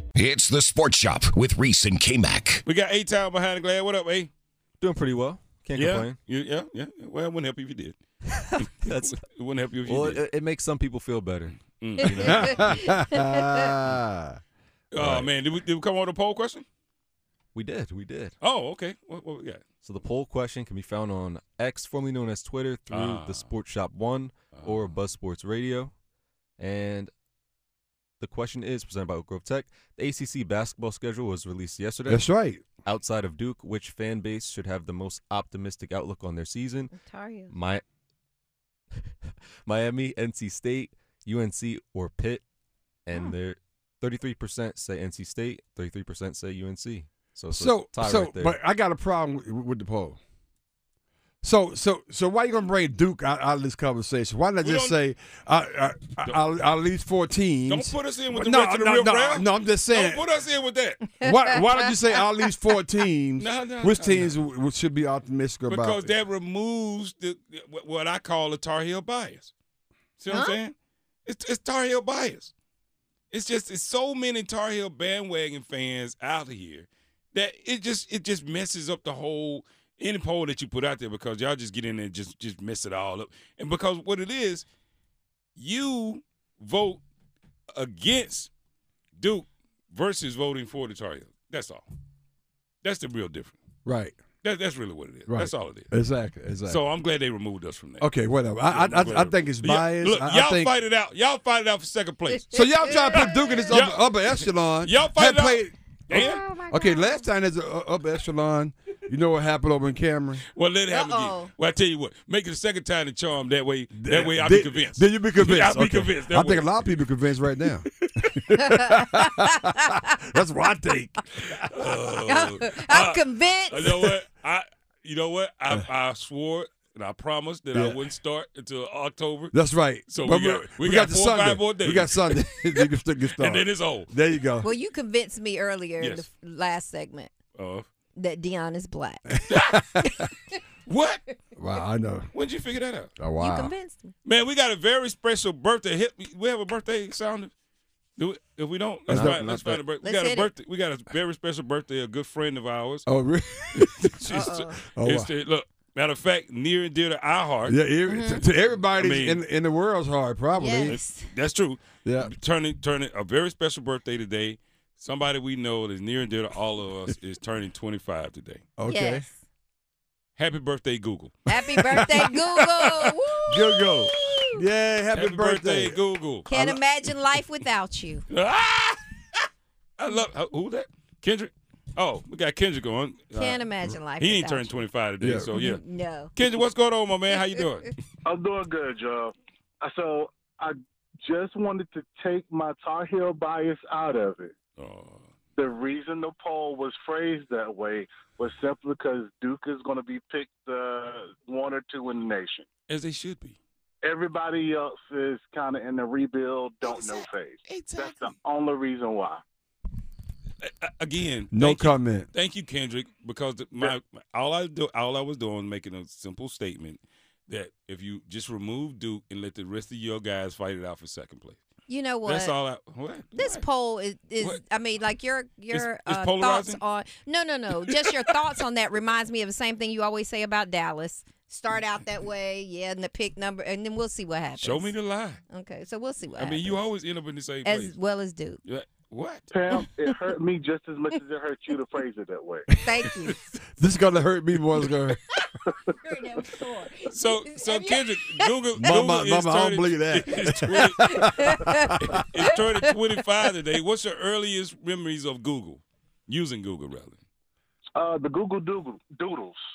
It's the Sports Shop with Reese and K Mac. We got A Town behind the glass. What up, A? Doing pretty well. Can't yeah, complain. You- yeah, yeah. Well, it wouldn't help you if you did. That's It wouldn't help you if you well. did. It, it makes some people feel better. Mm, you know. Ah, oh man, did we, did we come on the poll question? we did. We did. Oh, okay. What, what we got? So the poll question can be found on X, formerly known as Twitter, through Ah. the Sports Shop One or Buzz Sports Radio, and the question is presented by Oak Grove Tech. The ACC basketball schedule was released yesterday. That's right. Outside of Duke, which fan base should have the most optimistic outlook on their season? Ontario. My Miami, NC State, UNC, or Pitt, and they're thirty-three percent say NC State, thirty-three percent say UNC. So it's a So, tie so, right there. but I got a problem with, with the poll. So, so, so, why you gonna bring Duke out, out of this conversation? Why not We just don't- say uh, uh, uh, at least four teams? Don't put us in with the no, rest of the no, real no, crowd. no, I'm just saying. Don't put us in with that why, why don't you say at least four teams? No, no, which no, teams w- w- should be optimistic because about? it? that removes the what- what I call a Tar Heel bias. See what Huh? I'm saying? It's, it's Tar Heel bias. It's just it's so many Tar Heel bandwagon fans out here that it just it just messes up the whole any poll that you put out there because y'all just get in there and just just mess it all up. And because what it is, you vote against Duke versus voting for the Tar Heel. That's all. That's the real difference. right, That, that's really what it is. Right. That's all it is. exactly, exactly. So I'm glad they removed us from that. okay, whatever. I, I, I'm glad I, I they- think it's Yeah, biased. Look, I- I y'all think- fight it out. Y'all fight it out for second place. So y'all trying to put Duke in this Y'all- upper, upper echelon? y'all fight Had it out. played- Uh-huh. Oh, And Okay, last time there's an upper echelon. You know what happened over in Cameron? well, let it happen again. Uh-oh. Well, I tell you what, make it a second time the charm. That way, that way I'll Then- be convinced. Then you be convinced. I'll be Okay. convinced. That I think way. a lot of people convinced right now. That's what I think. Oh. I'm Uh, you convinced. know what? I, you know what? I, I swore and I promised that I Yeah. wouldn't start until October, That's right. So But we got- we got the four or Sunday. five more days. We got Sunday. you can still get started. and then it's old. there you go. Well, you convinced me earlier in the Yes. f- last segment Uh-huh. Uh, that Dion is black. what? Wow, I know. When'd you figure that out? Oh, You wow. convinced me. Man, we got a very special birthday. Hit, we have a birthday sound. Do it. If we don't, let's That's find, not- let's not find a birthday. We Let's got a hit it. birthday. We got a very special birthday. A good friend of ours. Oh, really? She's- Oh, it's wow. the- look, matter of fact, near and dear to our heart. Yeah, every- to, to everybody I mean- in, in the world's heart, probably. Yes. That's true. Yeah. Turning, turning a very special birthday today. Somebody we know that is near and dear to all of us is turning 25 today. Okay. Yes. Happy birthday, Google. Happy birthday, Google. Woo! Go, go. Yeah, happy, birthday. Google. Can't imagine life without you. Ah! I love uh, who that Kendrick. Oh, we got Kendrick on. Uh, Can't imagine life. he ain't without Mm-hmm. turned 25 today, Yeah. so you. Oh, yeah. No. Kendrick, what's going on, my man? How you doing? I'm doing good, Joe. So I just wanted to take my Tar Heel bias out of it. Oh, The reason the poll was phrased that way was simply because Duke is going to be picked uh, one or two in the nation. as they should be. Everybody else is kind of in the rebuild, don't know phase. That's the only reason why. A- again, No thank you- comment. Thank you, Kendrick, because the- my all I do, all I was doing was making a simple statement that if you just remove Duke and let the rest of your guys fight it out for second place, You know what? that's all I. What? This What? poll is, is What? I mean, like your your it's uh, thoughts polarizing? on no, no, no. Just your thoughts on that reminds me of the same thing you always say about Dallas. Start out that way, yeah, and the pick number, and then we'll see what happens. Show me the lie. Okay, so we'll see what. I mean, you happens. always end up in the same as place. well as Duke. Yeah, What? Pam, it hurt me just as much as it hurt you to phrase it that way. Thank you. This is going to hurt me more. than It's gonna hurt. Very damn sure. So, so Have you- Kendrick, Google, Mama, Google is mama, I don't turning- believe that. It's 20 it's turning 25 today. What's your earliest memories of Google? Using Google, rather. Uh, the Google Doodle, Doodles.